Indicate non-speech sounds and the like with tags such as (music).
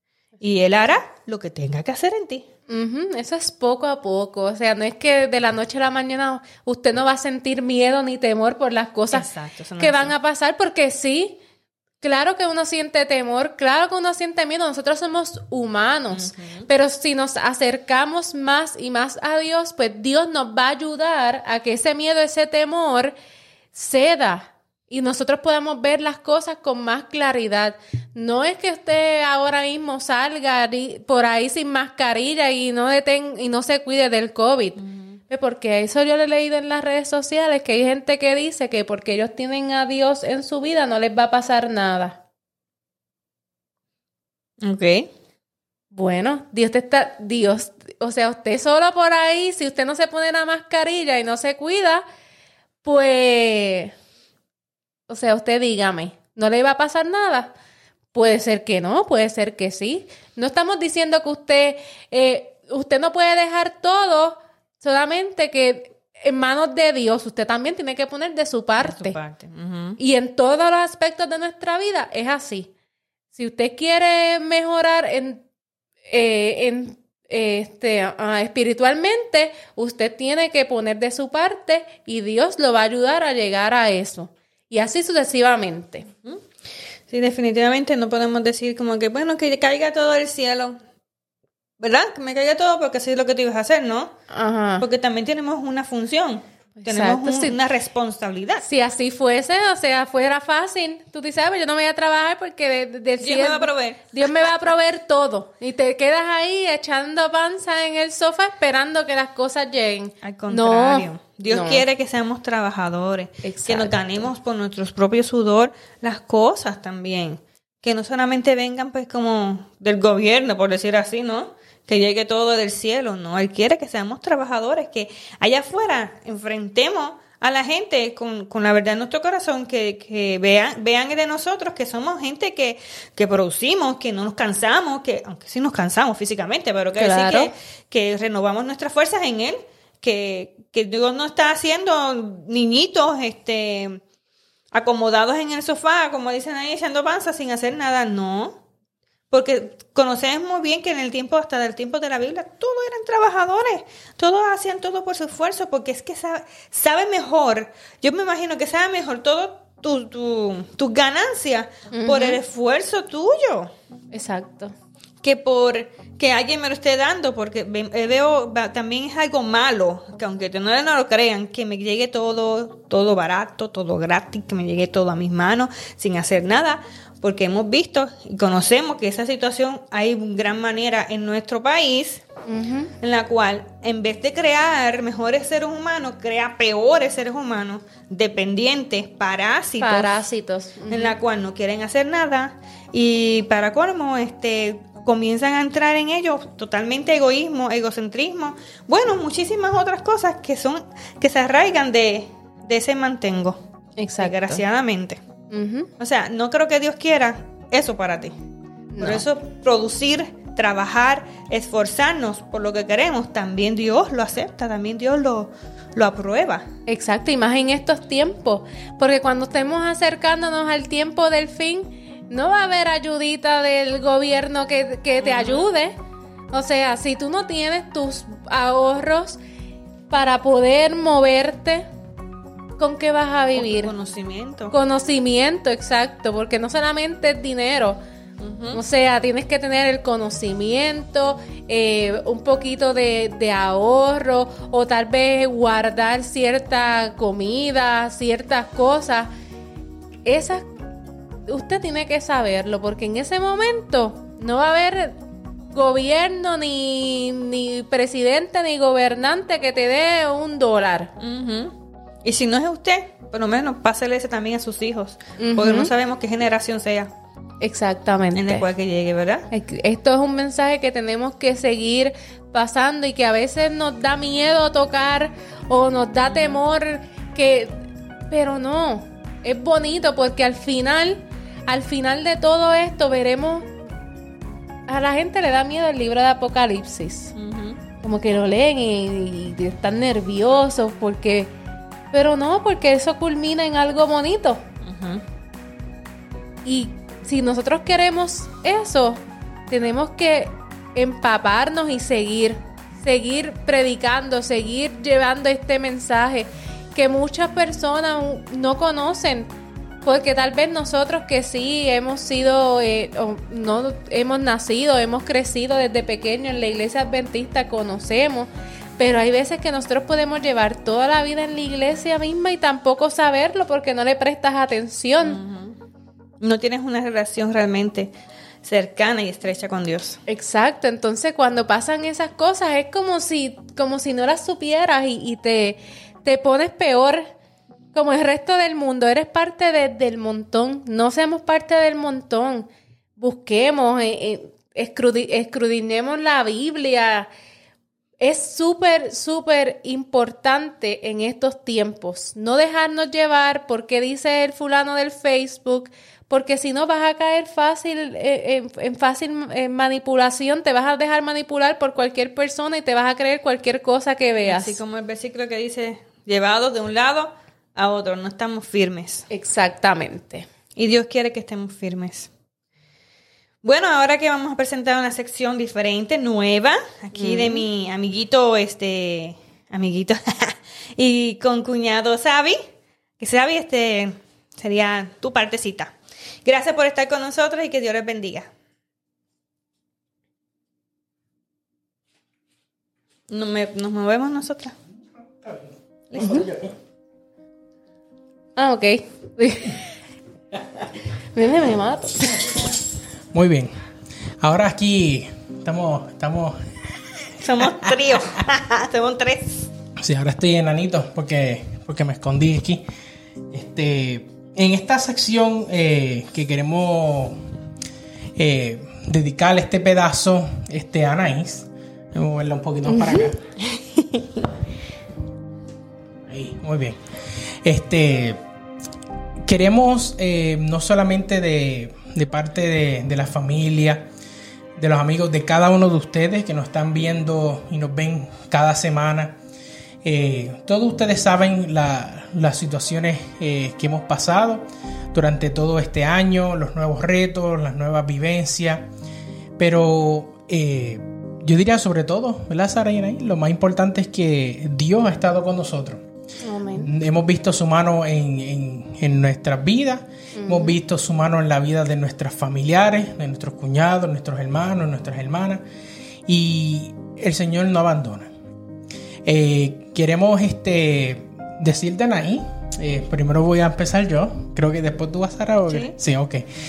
Y Él hará lo que tenga que hacer en ti. Eso es poco a poco, o sea, no es que de la noche a la mañana usted no va a sentir miedo ni temor por las cosas Exacto, no que van así. a pasar, porque sí, claro que uno siente temor, claro que uno siente miedo, nosotros somos humanos, pero si nos acercamos más y más a Dios, pues Dios nos va a ayudar a que ese miedo, ese temor ceda y nosotros podamos ver las cosas con más claridad. No es que usted ahora mismo salga por ahí sin mascarilla y no deten y no se cuide del COVID. Porque eso yo lo he leído en las redes sociales, que hay gente que dice que porque ellos tienen a Dios en su vida no les va a pasar nada. Ok. Bueno, Dios te está, Dios, o sea, usted solo por ahí, si usted no se pone la mascarilla y no se cuida, pues, o sea, usted dígame, ¿no le va a pasar nada? Puede ser que no, puede ser que sí. No estamos diciendo que usted, eh, usted no puede dejar todo solamente que en manos de Dios, usted también tiene que poner de su parte. Su parte. Ujú. Y en todos los aspectos de nuestra vida es así. Si usted quiere mejorar en, eh, en este, ah, espiritualmente, usted tiene que poner de su parte y Dios lo va a ayudar a llegar a eso. Y así sucesivamente. Sí, definitivamente no podemos decir como que, bueno, que caiga todo el cielo. ¿Verdad? Que me caiga todo porque así es lo que tú ibas a hacer, ¿no? Ajá. Porque también tenemos una función, tenemos un- sí. una responsabilidad. Si así fuese, o sea, fuera fácil, tú dices, "Ah, pues yo no voy a trabajar porque de- de- del Dios me va a proveer. Dios me va a proveer todo. Y te quedas ahí echando panza en el sofá esperando que las cosas lleguen. Al contrario, No, Dios no. quiere que seamos trabajadores, que Exacto. nos ganemos por nuestros propios sudor las cosas también, que no solamente vengan pues como del gobierno, por decir así, ¿no? Que llegue todo del cielo, no, Él quiere que seamos trabajadores, que allá afuera enfrentemos a la gente con, con la verdad en nuestro corazón, que, que vean, vean de nosotros que somos gente que, que producimos, que no nos cansamos, que aunque sí nos cansamos físicamente, pero que decir que, que renovamos nuestras fuerzas en Él, que, que Dios no está haciendo niñitos este, acomodados en el sofá, como dicen ahí, echando panza sin hacer nada, no. Porque conocemos muy bien que en el tiempo, hasta del tiempo de la Biblia, todos eran trabajadores, todos hacían todo por su esfuerzo, porque es que sabe, sabe mejor, yo me imagino que sabe mejor todo tu, tu, tus ganancias por el esfuerzo tuyo Exacto. que por que alguien me lo esté dando, porque eh, veo también es algo malo, que aunque no, no lo crean, que me llegue todo, todo barato, todo gratis, que me llegue todo a mis manos sin hacer nada, porque hemos visto y conocemos que esa situación hay gran manera en nuestro país, en la cual en vez de crear mejores seres humanos, crea peores seres humanos, dependientes, parásitos Parásitos. En la cual no quieren hacer nada y para colmo este comienzan a entrar en ellos totalmente egoísmo, egocentrismo, bueno, muchísimas otras cosas que son que se arraigan de, de ese mantengo, Exacto. desgraciadamente. O sea, no creo que Dios quiera eso para ti. Por eso producir, trabajar, esforzarnos por lo que queremos, también Dios lo acepta, también Dios lo, lo aprueba. Exacto, y más en estos tiempos, porque cuando estemos acercándonos al tiempo del fin, no va a haber ayudita del gobierno que, que te ayude. O sea, si tú no tienes tus ahorros para poder moverte, ¿con qué vas a vivir? Conocimiento. Conocimiento, exacto, porque no solamente es dinero. O sea, tienes que tener el conocimiento, eh, un poquito de, de, ahorro o tal vez guardar cierta comida, ciertas cosas. Esas, usted tiene que saberlo porque en ese momento no va a haber gobierno, ni, ni presidente, ni gobernante que te dé un dólar. Y si no es usted, por lo menos pásele ese también a sus hijos, porque no sabemos qué generación sea. Exactamente. En el cual que llegue, ¿verdad? Esto es un mensaje que tenemos que seguir pasando y que a veces nos da miedo tocar o nos da temor que pero no, es bonito porque al final al final de todo esto veremos a la gente le da miedo el libro de Apocalipsis. Como que lo leen y, están nerviosos porque... Pero no, porque eso culmina en algo bonito. Y si nosotros queremos eso, tenemos que empaparnos y seguir, seguir predicando, seguir llevando este mensaje que muchas personas no conocen porque tal vez nosotros que sí hemos sido, eh, no hemos nacido, hemos crecido desde pequeño en la iglesia adventista, conocemos, pero hay veces que nosotros podemos llevar toda la vida en la iglesia misma y tampoco saberlo porque no le prestas atención. No tienes una relación realmente cercana y estrecha con Dios. Exacto, entonces cuando pasan esas cosas es como si, como si no las supieras y, y te, te pones peor como el resto del mundo, eres parte del montón, no seamos parte del montón. Busquemos, eh, eh, escudinemos la Biblia. Es súper, súper importante en estos tiempos no dejarnos llevar porque dice el fulano del Facebook, porque si no vas a caer fácil eh, en, fácil manipulación, te vas a dejar manipular por cualquier persona y te vas a creer cualquier cosa que veas. Así como el versículo que dice, llevado de un lado a otro, no estamos firmes. Exactamente. Y Dios quiere que estemos firmes. Bueno, ahora que vamos a presentar una sección diferente, nueva, aquí de mi amiguito, este, amiguito, (laughs) y con cuñado Sabi, que Sabi, este, sería tu partecita. Gracias por estar con nosotros y que Dios les bendiga. Nos, nos movemos nosotras. Ah, ok. (laughs) me mato. Muy bien. Ahora aquí estamos, estamos. Somos trío. (laughs) Somos tres. Sí, ahora estoy enanito porque, porque me escondí aquí. Este, en esta sección eh, que queremos eh, dedicarle este pedazo este, a Anaís, voy a moverla un poquito para acá. (laughs) Ahí, muy bien. Este queremos eh, no solamente de, parte de, la familia, de los amigos de cada uno de ustedes que nos están viendo y nos ven cada semana. Eh, todos ustedes saben las situaciones eh, que hemos pasado durante todo este año, los nuevos retos, las nuevas vivencias, pero yo diría sobre todo, ¿verdad, Sara y Lo más importante es que Dios ha estado con nosotros. Hemos visto su mano en, en, nuestras vidas, hemos visto su mano en la vida de nuestros familiares, de nuestros cuñados, nuestros hermanos, nuestras hermanas, y el Señor no abandona. Eh, queremos este, decirte, Anaí, eh, primero voy a empezar yo, creo que después tú vas, Sara. ¿o ¿Sí? sí, ok.